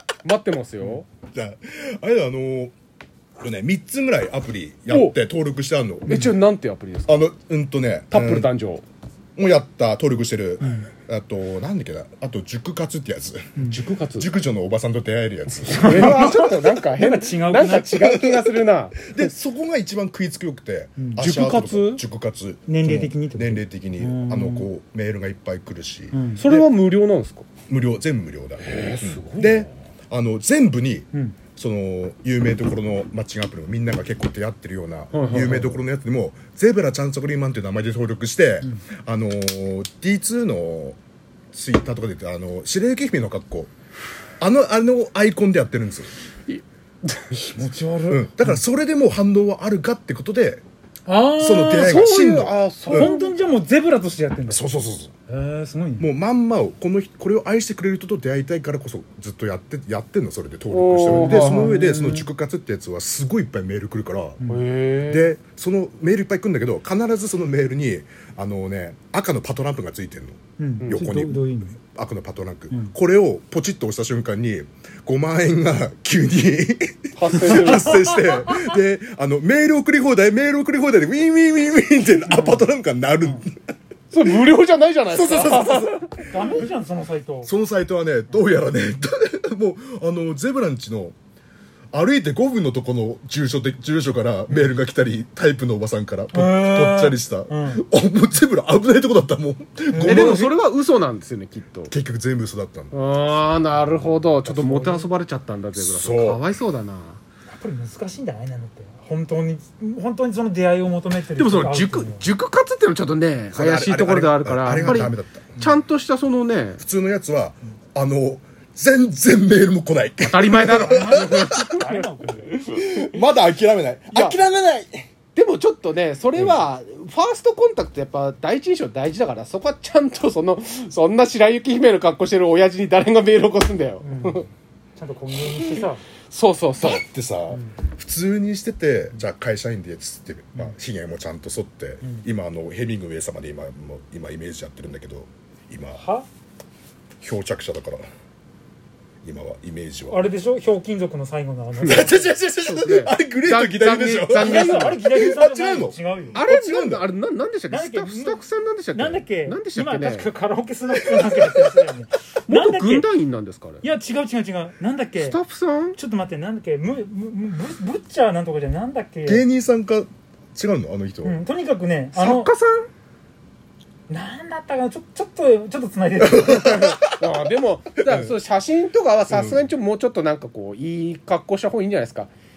待ってますよ。じゃああれだあのーこれね3つぐらいアプリやって登録してあるのえ、ちょ、なんてアプリですかあのうんとねタップルうん誕生。もうやった登録してる、あとなんだっけなあと塾活ってやつ塾 活。塾女のおばさんと出会えるやつえーちょっとなんか変なんか違うかななんか違う気がするな。でそこが一番食いつきよくて、足塾活跡とか塾活年齢的にってこと年齢的にうんあのこうメールがいっぱい来るし、んそれは無料なんですか無料全部無料だ、すうんであの全部に、んその有名どころのマッチングアプリもみんなが結構出会ってるような、いはいはい有名どころのやつにもゼブラちゃんそこリーマンっていう名前で登録して、あのー D2 のツイッターとかで言ってあの白雪姫の格好あのあのアイコンでやってるんですよ、気持ち悪い。うん、だからそれでもう反応はあるかってことでああ、その出会いそうがい真う、のあ、そう。本当にじゃあもうゼブラとしてやってんだ。そうそうそうそうへーすごいね。もうまんまをこの人これを愛してくれる人と出会いたいからこそずっとやってやってんのそれで登録してるおーではいその上でその塾活ってやつはすごいいっぱいメール来るから、へーでそのメールいっぱい来るんだけど必ずそのメールにあのね赤のパトランプがついてるのうん横にそれどどういう意味赤のパトランプ、んこれをポチッと押した瞬間に5万円が 急に発生す る。発生してであのメール送り放題メール送り放題でウィンウィンウィンウィンってあパトランプが鳴る、それ無料じゃないじゃないですか。ダメじゃん、そのサイト。そのサイトはね、どうやらね、 もう、あの、ゼブランチの、歩いて5分のとこの住所で、住所からメールが来たり、タイプのおばさんから、ぽぽっーちゃりした。んあ、もうゼブラ危ないとこだった、もう。え5で万もそれは嘘なんですよねきっと結局全部嘘だったの。ああなるほどちょっともてあそばれちゃったんだゼブラさんそうかわいそうだなやっぱり難しいんだねなのって本当に本当にその出会いを求めてるでもその人と会う塾塾活っていうのはちょっとねそう怪しいところではあるからあれやあっれあぱれりがダメだったちゃんとしたそのね普通のやつは、あの、全然メールも来ない。 当たり前だろっていうのはあれなんだよまだ諦めない。諦めない でもちょっとねそれはファーストコンタクトやっぱ第一印象大事だからそこはちゃんとそのそんな白雪姫の格好してる親父に誰がメール起こすんだよ、ちゃんとコンビニしてさ そうそうそうだってさ、普通にしててじゃあ会社員でつって、まあ、ひげもちゃんと剃って、今あのヘミングウェイ様で今もう今イメージやってるんだけど今は漂着者だから今はイメージはあれでしょひょうきん族の最後のあ の違う違う違う違うあれグレート議題でしょ残い念残念やいやあれギラギラさんじゃないあ違う違うよあれ違うんだなんあれななんでしたっけなスんだっけタッフスタッフさんなんでしたっけなんだっけなんでしたっけ今ね確かカラオケスナックなんかやってる人だよねなんだ元っけ軍団員なんですかあれいや違う違う違うなんだっけスタッフさんちょっと待ってなんだっけむむむブブッチャーなんとかじゃなんだっけ芸人さんか違うのあの人、うん、とにかくねあ作の家さんなんだったかなちょちょっとちょっとつな いでるああでも だからその写真とかはさすがにちょもうちょっとなんかこういい格好した方がいいんじゃないですか